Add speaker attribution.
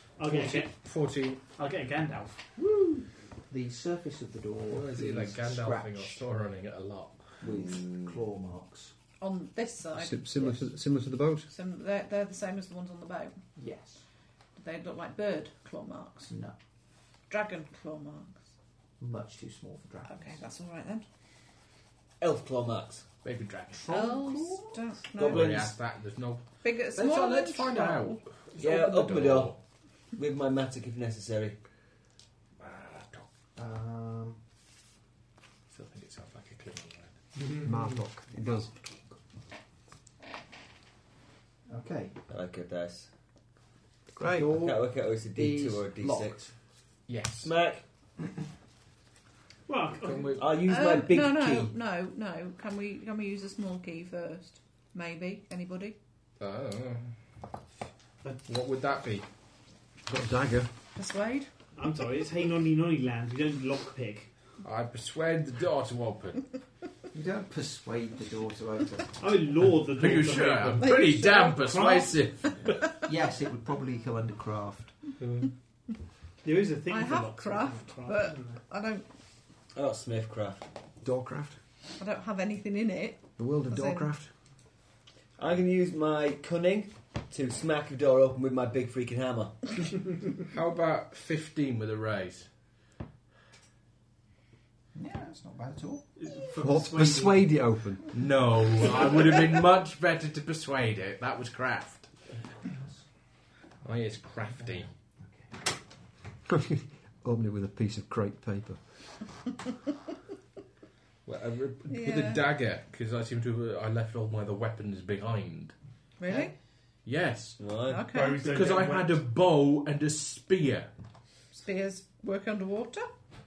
Speaker 1: I'll get, a, Ga-
Speaker 2: Fourteen.
Speaker 1: I'll get a Gandalf.
Speaker 3: The surface of the door
Speaker 2: Or is
Speaker 3: is
Speaker 2: it like Gandalfing or
Speaker 3: scratched
Speaker 2: store running it a lot?
Speaker 3: with claw marks.
Speaker 4: On this side.
Speaker 5: Sim- similar, to, similar to the boat.
Speaker 4: Some, they're, they're the same as the ones on the bow.
Speaker 3: Yes.
Speaker 4: They look like bird claw marks,
Speaker 3: No.
Speaker 4: dragon claw marks.
Speaker 3: Much too small for dragons.
Speaker 4: Okay, that's all right then.
Speaker 6: Elf claw marks.
Speaker 2: Maybe dragon.
Speaker 4: Elves don't know.
Speaker 2: Don't really
Speaker 6: Goblins.
Speaker 2: ask that. There's no.
Speaker 4: Bigger,
Speaker 2: Oh, Let's,
Speaker 4: smaller
Speaker 2: let's
Speaker 4: than
Speaker 2: find
Speaker 4: troll.
Speaker 2: out. Just
Speaker 6: Yeah,
Speaker 2: open
Speaker 6: open the door. With my matic if necessary.
Speaker 2: Ah, dog.
Speaker 3: Um,
Speaker 2: Still think it sounds like a Klingon word.
Speaker 5: Martok. It does.
Speaker 3: okay.
Speaker 6: I like a dice.
Speaker 5: Great.
Speaker 6: I can't work out whether it's a D2
Speaker 3: is
Speaker 6: or a D6.
Speaker 3: locked.
Speaker 2: Yes.
Speaker 6: Smack!
Speaker 1: Well, oh,
Speaker 2: Can we-
Speaker 6: I'll
Speaker 1: Uh,
Speaker 6: use my
Speaker 4: Um,
Speaker 6: big
Speaker 4: no, no,
Speaker 6: key.
Speaker 4: no, no. Can we can we use a small key first? Maybe anybody?
Speaker 2: Oh. What would that be?
Speaker 5: Got a dagger.
Speaker 4: Persuade.
Speaker 1: I'm sorry. It's Hey Nonny Nonny Land. We don't lockpick.
Speaker 2: I persuade the door to open.
Speaker 3: You don't persuade the door to open.
Speaker 1: Oh Lord, the
Speaker 2: Are you
Speaker 1: door's
Speaker 2: sure? I'm
Speaker 1: open.
Speaker 2: pretty damn persuasive.
Speaker 3: yes, it would probably come under craft.
Speaker 1: There is a thing.
Speaker 4: I
Speaker 1: for
Speaker 4: have
Speaker 1: lockpicking,
Speaker 4: craft, but-
Speaker 1: isn't there?
Speaker 4: I don't
Speaker 6: I got Oh, Smithcraft.
Speaker 5: Doorcraft.
Speaker 4: I don't have anything in it.
Speaker 5: The world of
Speaker 4: As in-
Speaker 5: Doorcraft.
Speaker 6: I'm going to use my cunning to smack the door open with my big freaking hammer.
Speaker 2: How about 15 with a raise?
Speaker 3: Yeah, that's not bad at all.
Speaker 1: For
Speaker 5: What?
Speaker 1: persuading.
Speaker 5: Persuade it open.
Speaker 2: No, I would have been much better to persuade it. That was craft. Oh, it's crafty.
Speaker 5: open it with a piece of crepe paper.
Speaker 2: Well, I re- With
Speaker 4: Yeah.
Speaker 2: a dagger, because I seem to have, I left all my other weapons behind.
Speaker 4: Really?
Speaker 2: Yes,
Speaker 6: Right.
Speaker 4: Okay.
Speaker 1: Bows don't
Speaker 2: because
Speaker 1: get
Speaker 2: I
Speaker 1: wet.
Speaker 2: had a bow and a spear.
Speaker 4: Spears work underwater.